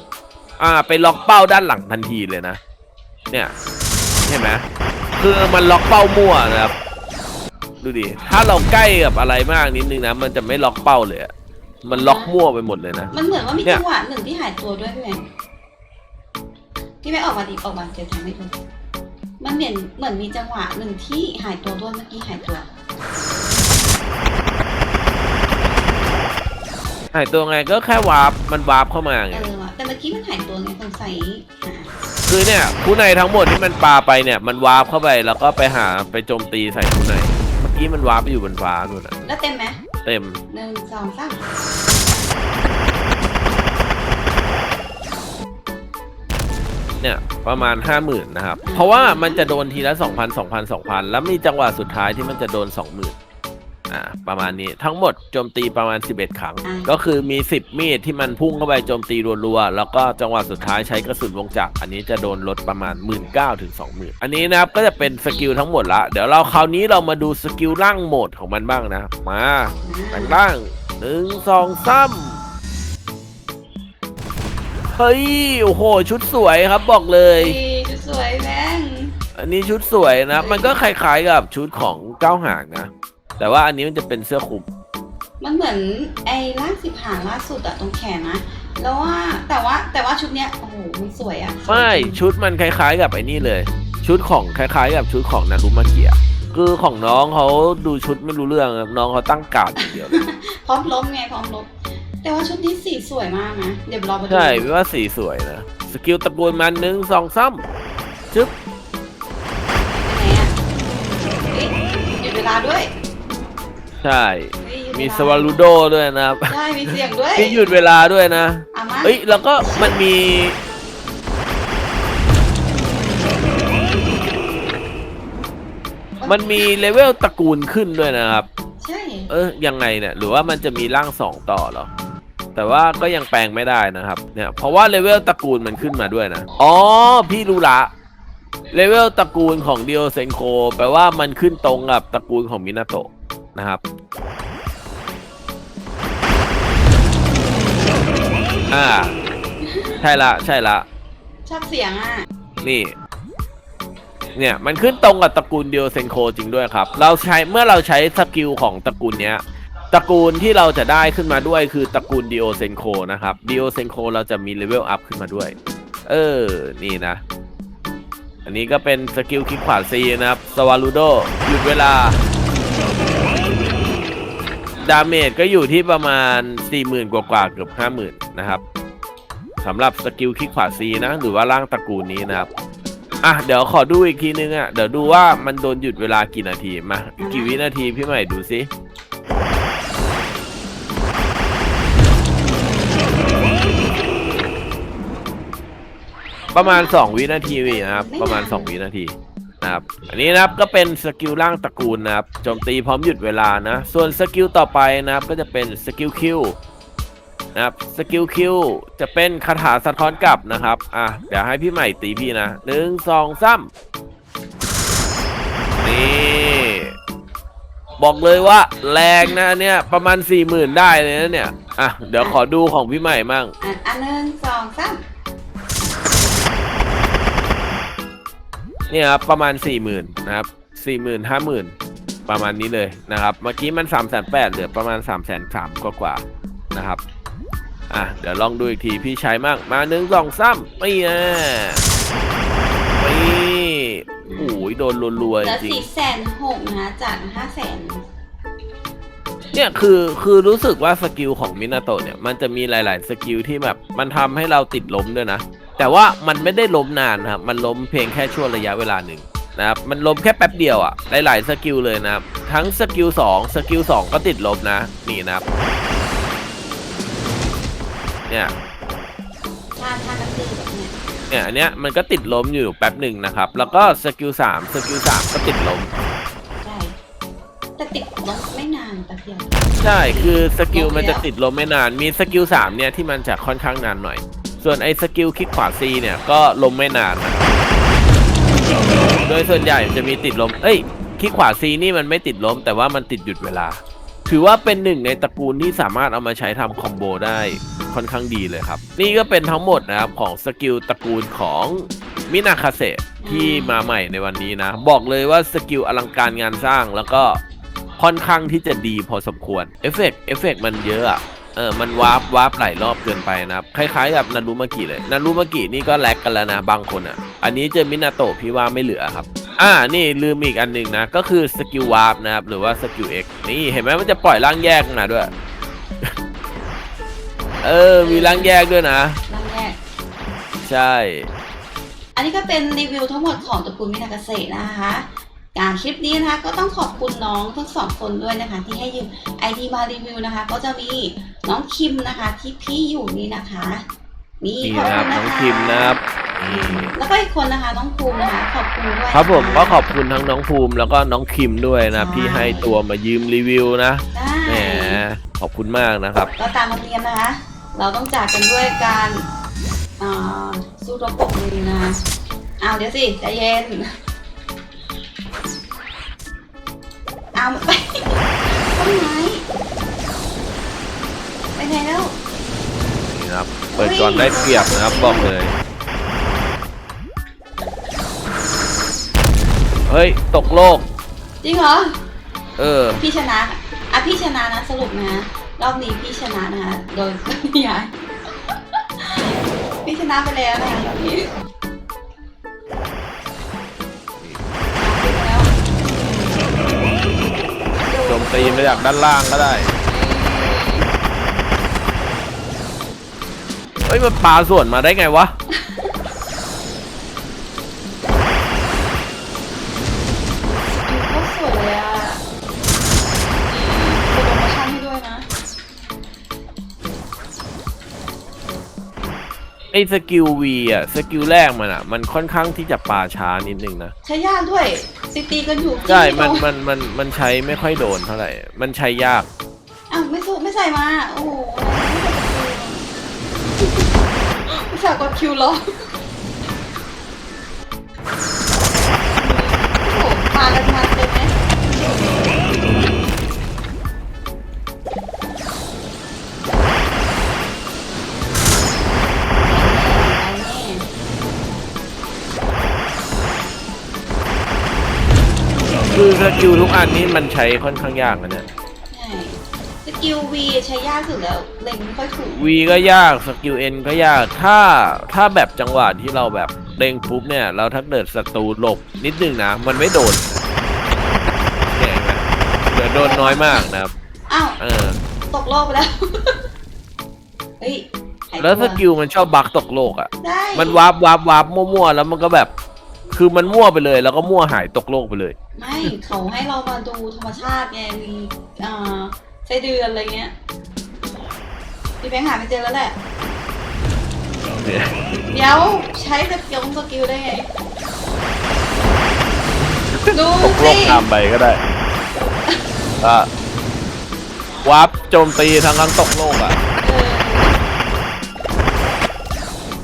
อ่าไปล็อกเป้าด้านหลังทันทีเลยนะ เนี่ยเห็นไหมคือมันล็อกเป้ามั่วนะครับ ดูดิ ถ้าเราใกล้กับอะไรมากนิดนึงนะ มันจะไม่ล็อกเป้าเลยอะมันล็อกมั่วไปหมดเลยนะ มันเหมือนว่ามีเนี่ยจังหวะหนึ่งที่หายตัวด้วยพี่แม่พี่แม่ออกมาดิออกมาเดี๋ยวทำให้ดูมันเหมือนเหมือนมีจังหวะหนึ่งที่หายตัวด้วยเมื่อกี้หายตัว หายตัวไงก็แค่วาร์ปมันวาร์ปเข้ามาไง เออว่ะแต่เมื่อกี้มันหายตัวไงสงสัยหาคือเนี่ยผู้ในทั้งหมดที่มันปาไปเนี่ย มันวาร์ปเข้าไปแล้วก็ไปหาไปโจมตีใส่ผู้ในเมื่อกี้มันวาร์ปไปอยู่บนฟ้านู่นนะแล้วเต็มไหมเต็มหนึ่งสองสามเนี่ยประมาณ 5 0,000นะครับ เพราะว่ามันจะโดนทีละ 2,000 2,000 2,000 แล้วมีจังหวะสุดท้ายที่มันจะโดน 20,000 อ่าประมาณนี้ทั้งหมดโจมตีประมาณ 11 ครั้ง ก็คือมี 10 มีดที่มันพุ่งเข้าไปโจมตีรัวๆ แล้วก็จังหวะสุดท้ายใช้กระสุนวงจักรอันนี้จะโดนลดประมาณ 1 9 0 0 0ถึง20,000อันนี้นะครับก็จะเป็นสกิลทั้งหมดละ เดี๋ยวเราคราวนี้เรามาดูสกิลล่างโหมดของมันบ้างนะ มาแต่งล่างหนึ่งสองสามเฮ้ยโอ้โหชุดสวยครับบอกเลยดีชุดสวยแบงค์อันนี้ชุดสวยนะ มันก็คล้ายๆกับชุดของเก้าหางนะ แต่ว่าอันนี้มันจะเป็นเสื้อคลุม มันเหมือนไอ้ล่างสิบหางล่าสุดอะตรงแขนนะ แล้วว่าแต่ว่าแต่ว่าชุดเนี้ยโอ้โหมันสวยอะไม่ชุดมันคล้ายๆกับไอ้นี่เลย ชุดของคล้ายๆกับชุดของนารุมาเกียคือของน้องเขาดูชุดไม่รู้เรื่องครับน้องเขาตั้งการ์ดอย่างเดียวเลยพร้อมลบไงพร้อมลบแต่ว่าชุดนี้สีสวยมากนะเดี๋ยวรอมาดูใช่ไม่ว่าสีสวยนะสกิลตะกูลมันหนึ่งสองซ้ำชึบไหนอะเอ๊ะหยุดเวลาด้วย ใช่ เฮ้ยหยุดเวลามีสวารูโดด้วยนะครับใช่มีเสียงด้วยมีหยุดเวลาด้วยนะ อามาเอ้ยแล้วก็มันมีมันมีเลเวลตระกูลขึ้นด้วยนะครับ ใช่เออยังไงเนี่ยหรือว่ามันจะมีร่างสองต่อเหรอ แต่ว่าก็ยังแปลงไม่ได้นะครับเนี่ยเพราะว่าเลเวลตระกูลมันขึ้นมาด้วยนะ อ๋อ พี่รู้ละเลเวลตระกูลของเดียวเซนโคแปลว่ามันขึ้นตรงกับตระกูลของมินาโตะ นะครับอ่าใช่ละใช่ละชอบเสียงอะ นี่ เนี่ยมันขึ้นตรงกับตระกูลเดียวเซนโคจริงด้วยครับ เราใช้เมื่อเราใช้สกิลของตระกูลเนี้ยตระกูลที่เราจะได้ขึ้นมาด้วยคือตระกูลดีโอเซนโคนะครับดีโอเซนโคเราจะมีเลเวลอัพขึ้นมาด้วย เออ นี่นะ อันนี้ก็เป็นสกิลคลิกขวาซีนะครับสวาลูโดหยุดเวลา ดาเมจก็อยู่ที่ประมาณ 40,000 กว่าๆเกือบ 50,000 นะครับสำหรับสกิลคลิกขวาซีนะ หรือว่าร่างตระกูลนี้นะครับ อะ เดี๋ยวขอดูอีกทีนึงอะ เดี๋ยวดูว่ามันโดนหยุดเวลากี่นาที มา กี่วินาทีพี่ใหม่ดูสิประมาณ 2 วินาทีนะครับ ประมาณ 2 วินาที นะครับอันนี้นะครับก็เป็นสกิลร่างตระกูลนะครับโจมตีพร้อมหยุดเวลานะส่วนสกิลต่อไปนะครับก็จะเป็นสกิลคิวนะครับสกิลคิวจะเป็นคาถาสะท้อนกลับนะครับอะเดี๋ยวให้พี่ใหม่ตีพี่นะหนึ่งสองสามนี่บอกเลยว่าแรงนะเนี่ยประมาณสี่หมื่นได้เลยนะเนี่ยอะเดี๋ยวขอดูของพี่ใหม่มั่งอะอันหนึ่งสองสาม เนี่ยครับประมาณ 4 0,000นะครับ4 0,000 0 50,000 ประมาณนี้เลยนะครับเมื่อกี้มัน3 8 0 0 0เหลือประมาณ 3 3 0 0 0กว่ากว่าๆนะครับอะเดี๋ยวลองดูอีกทีพี่ใช้มากมาหนึ่งสองสามไม่อะไม่โอ้ยโดนรัวเหลือๆจริงสี่แสนหกนะคะจากห้าแสนเนี่ยคือคือรู้สึกว่าสกิลของมินาโตะเนี่ยมันจะมีหลาย ๆ สกิลที่แบบมันทำให้เราติดล้มด้วยนะ แต่ว่ามันไม่ได้ล้มนานนะครับ มันล้มเพียงแค่ช่วงระยะเวลาหนึ่งนะครับ มันล้มแค่แป๊บเดียวอะ่ะ หลายๆสกิลเลยนะครับ ทั้งสกิล2สกิล2 ก็ติดล้มนะ นี่นะครับ เนี่ยท่าท่ากระตือแบบเนี้ยเนี่ยอันเนี้ยมันก็ติดล้มอยู่แป๊บหนึ่งนะครับ แล้วก็สกิล3สกิล3ก็ติดล้ม ใช่แต่ติดลบไม่นานแต่เดียวใช่ คือสกิลมันจะติดลมไม่นาน มีสกิล3เนี่ยที่มันจะค่อนข้างนานหน่อย ส่วนไอ้สกิลคลิกขวา C เนี่ยก็ลมไม่นานนะโดยส่วนใหญ่จะมีติดลม เอ้ยคลิกขวา C นี่มันไม่ติดลม แต่ว่ามันติดหยุดเวลา ถือว่าเป็นหนึ่งในตระกูลที่สามารถเอามาใช้ทำคอมโบได้ค่อนข้างดีเลยครับ นี่ก็เป็นทั้งหมดนะครับของสกิลตระกูลของมินาคาเซที่มาใหม่ในวันนี้นะ บอกเลยว่าสกิลอลังการงานสร้างแล้วก็ค่อนข้างที่จะดีพอสมควร เอฟเฟกต์เอฟเฟกต์มันเยอะอะ เออมันวาร์ปวาร์ปหลายรอบเกินไปนะครับคล้ายๆกับนารุมากิเลยนารุมากินี่ก็แลกกันแล้วนะบางคนอะอันนี้เจอมินาโตะพี่ว่าไม่เหลือครับอ่านี่ลืมอีกอันหนึ่งนะ ก็คือสกิลวาร์ปนะครับ หรือว่าสกิลเอ็กนี่เห็นไหมมันจะปล่อยร่างแยกมาด้วย เออ มีร่างแยกด้วยนะ ร่างแรก ใช่ อันนี้ก็เป็นรีวิวทั้งหมดของตระกูลมินากาเซนะคะการคลิปนี้นะคะก็ต้องขอบคุณน้องทั้งสองคนด้วยนะคะ ที่ให้ยืมไอดีมารีวิวนะคะ ก็จะมี น้องคิมนะคะ ที่พี่อยู่นี่นะคะ นี่นี่ขอบนะคคุรับณน้นะองคะคิมนะครับนี่แล้วก็อีกคนนะคะ น้องภูมินะคะขอบคุณด้วยครับผมนะะก็ขอบคุณทั้งน้องภูมิแล้วก็น้องคิมด้วยนะใช่ที่ให้ตัวมายืมรีวิวนะได้แหมขอบคุณมากนะครับ ก็ตามธรรมเนียมนะคะ เราต้องจากกันด้วยการอ่าสู้รบปรบมือนะคะเอาเดี๋ยวสิใจเย็นเอาไป เปิดก่อนได้เปรียบนะครับบอกเลย เฮ้ย ตกโลก จริงเหรอ เออ พี่ชนะค่ะอะพี่ชนะนะสรุปนะ รอบนี้พี่ชนะนะคะโดยพี่ยายพี่ชนะไปแล้วนะคะรอบนี้เอาขึ้นมาแล้วโจมตีมาจากด้านล่างก็ได้ ฮ้ยมันปลาส่วนมาได้ไงวะดูโคตรสวยเลยอะมีโปรโมชั่นให้ด้วยนะ ไอ้สกิลวีอะ สกิลแรกมันอะ มันค่อนข้างที่จะปลาช้านิดนึงนะ ใช้ยากด้วยตีตีกันอยู่ใช่ มันจิ้มัน มัน มันใช้ไม่ค่อยโดนเท่าไหร่ มันใช้ยาก อ้าวไม่สู้ไม่ใส่มา โอ้โห สากดคิวรออ้มากันมาเต็ไหมคือสกิลทุกอันนี้มันใช้ค่อนข้างยากนะเนี่ย กิลวีใช้ยากสุดแล้วเล็งไม่ค่อยถูกวีก็ยากสกิลเอ็นก็ยากถ้าถ้าแบบจังหวะที่เราแบบเด้งปุ๊บเนี่ยเราถ้าเกิดศัตรูหลบนิดนึงนะ มันไม่โดนเนี่ยเห็นไหมเหลือโดนน้อยมากนะครับอ้าวเออตกโลกไปแล้ว เฮ้ยหายแล้วสตักิลมันชอบบักตกโลกอะ ได้มันวาร์ปวาร์ปวาร์ปมั่วๆแล้วมันก็แบบ คือมันมั่วไปเลย แล้วก็มั่วหายตกโลกไปเลย ไม่เขาให้เรามาดูธรรมชาติไงมีอ่า ไส้เดือนอะไรเงี้ยพี่แบงค์หาไม่เจอแล้วแหละ เดี๋ยวใช้สกิลสกิลได้ไง ดูตกโลสิกตามไปก็ได้ก็วาร์ปโจมตีทั้งทั้งตกโลกอะ เออ